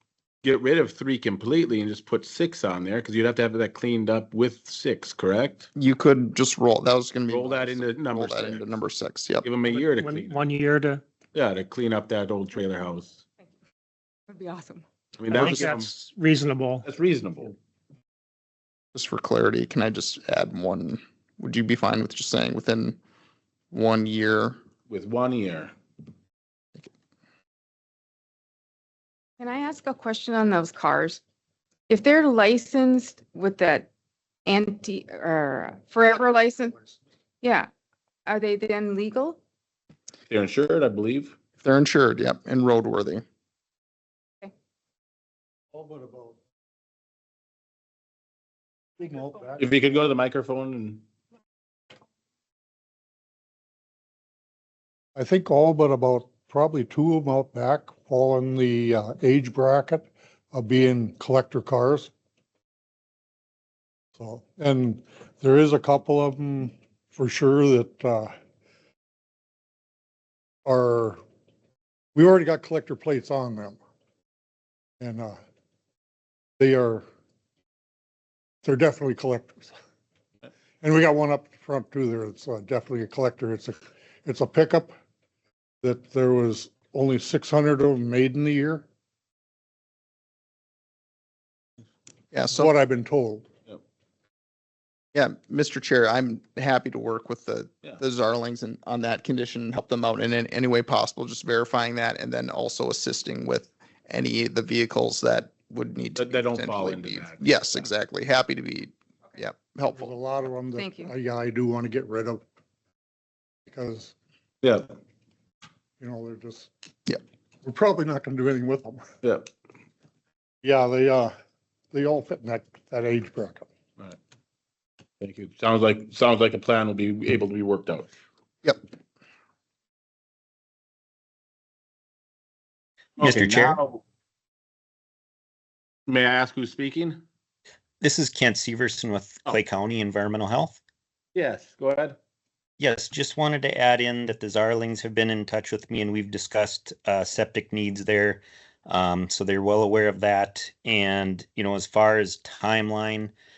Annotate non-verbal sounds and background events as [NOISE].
get rid of three completely and just put six on there because you'd have to have that cleaned up with six, correct? You could just roll, that was gonna be. Roll that into number Roll that into six. number six, yep. Give them a year to One- clean, it. One year to, yeah, to clean up that old trailer house. That'd be awesome. I I mean, that um, would think give 'em- that's reasonable. that's reasonable. Just for clarity, can I just add one? Would you be fine with just saying within one year? with one year. Can I ask a question on those cars? If they're licensed with that anti, or forever license, yeah, are they then legal? They're insured, I believe. If they're insured, yep, and roadworthy. All but about. Big malt back. If you could go to the microphone and I think all but about probably two of them out back fall in the uh, age bracket of being collector cars. So, and there is a couple of them for sure that uh, are, we already got collector plates on them. And uh, they are, they're definitely collectors. And we got one up front too there. It's uh, definitely a collector. It's a, it's a pickup that there was only six hundred of them made in the year, Yeah, is so, what I've been told. yeah, Mr. Chair, I'm happy to work with the, Yeah. the Zarlings and on that condition, help them out in an- any way possible, just verifying that and then also assisting with any of the vehicles that would need to. That- that don't fall potentially into be- that. Yes, exactly. Happy to be, Okay. yep, There's a helpful. lot of them that, Thank you. I- yeah, I do want to get rid of. Because, yeah, you know, they're just. Yep. We're probably not going to do anything with them. yeah. [LAUGHS] Yeah, they, uh, they all fit in that, that age bracket. Thank you. Sounds like, sounds like a plan will be able to be worked out. Yep. Mr. Okay, Chair? now- May I ask who's speaking? This is Kent Severson with Oh. Clay County Environmental Health. Yes, go ahead. Yes, just wanted to add in that the Zarlings have been in touch with me and we've discussed uh, septic needs there. Um, so they're well aware of that. And, you know, as far as timeline,